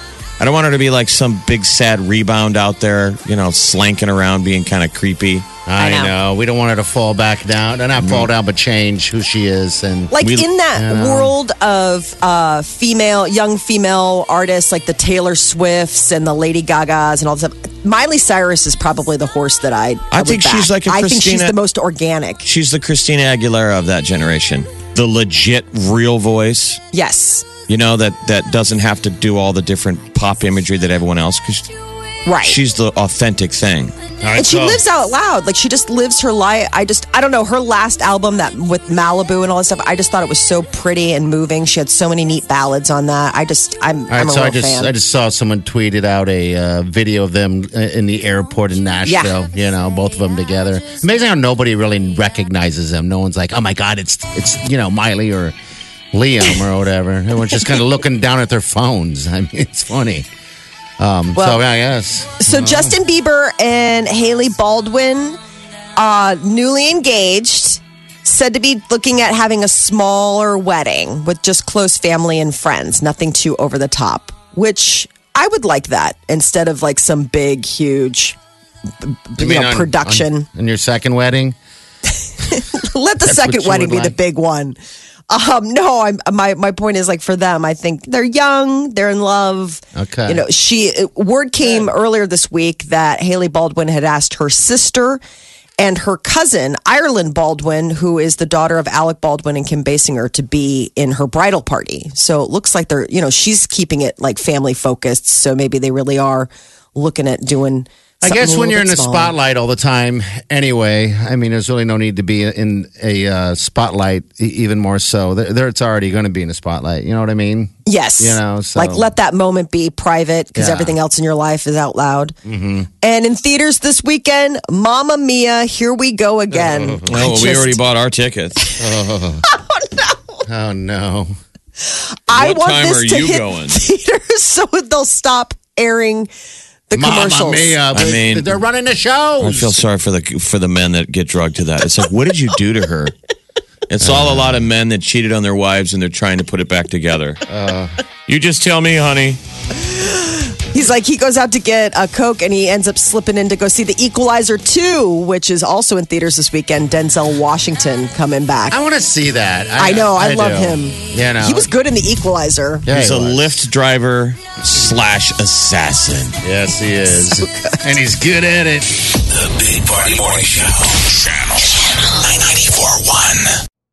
I don't want her to be like some big sad rebound out there. You know, slanking around, being kind of creepy. I, I know. know. We don't want her to fall back down. And not fall down, but change who she is. And like We- in that you know. world of uh, female, young female artists like the Taylor Swifts and the Lady Gagas and all this stuff, Miley Cyrus is probably the horse that I. I would think she's like a I think she's the most organic. She's the Christina Aguilera of that generation. The legit, real voice. Yes, You know that that doesn't have to do all the different pop imagery that everyone else. Because right. she's the authentic thing. All right, and she so- lives out loud. Like she just lives her life. I just, I don't know. Her last album, that with Malibu and all that stuff, I just thought it was so pretty and moving. She had so many neat ballads on that. I just, I'm, All right, I'm a so real I just fan. I just saw someone tweeted out a uh, video of them in the airport in Nashville. Yeah. You know, both of them together. Amazing how nobody really recognizes them. No one's like, "Oh my god, it's it's you know Miley or Liam or whatever." Everyone's just kind of looking down at their phones. I mean, it's funny. Um, Well- so I guess So Justin Bieber and Hailey Baldwin, uh, newly engaged, said to be looking at having a smaller wedding with just close family and friends, nothing too over the top. Which I would like that instead of like some big, huge, you, know, on- production. on, on your second wedding? Let the That's second wedding be the big one. Um, no, I'm my my point is like for them, I think they're young, they're in love. Okay. You know, she word came earlier this week that Hailey Baldwin had asked her sister and her cousin, Ireland Baldwin, who is the daughter of Alec Baldwin and Kim Basinger, to be in her bridal party. So it looks like they're, you know, she's keeping it like family focused. So maybe they really are looking at doing I guess when you're in bit the smaller. spotlight all the time, anyway. I mean, there's really no need to be in a uh, spotlight. e- Even more so, there, there it's already going to be in a spotlight. You know what I mean? Yes. You know, so- like let that moment be private because Yeah. everything else in your life is out loud. Mm-hmm. And in theaters this weekend, Mamma Mia, here we go again. I Oh, well, we already bought our tickets. Oh oh, no! Oh, no. I What want time this are to you hit going? theaters so they'll stop airing the commercials. Mamma mia! I mean- they're running the shows. I feel sorry for the for the men that get drugged to that. It's like, what did you do to her? It's all a lot of men that cheated on their wives and they're trying to put it back together. Uh. you just tell me, honey. He's like he goes out to get a coke and he ends up slipping in to go see the Equalizer 2, which is also in theaters this weekend. Denzel Washington coming back. I want to see that. I know, I, love do. him. You know, He was good in the Equalizer. Yeah, He's he a was. Lyft driver slash assassin. Yes, he is, and he's good at it. The Big Party Morning Show. Channel 941.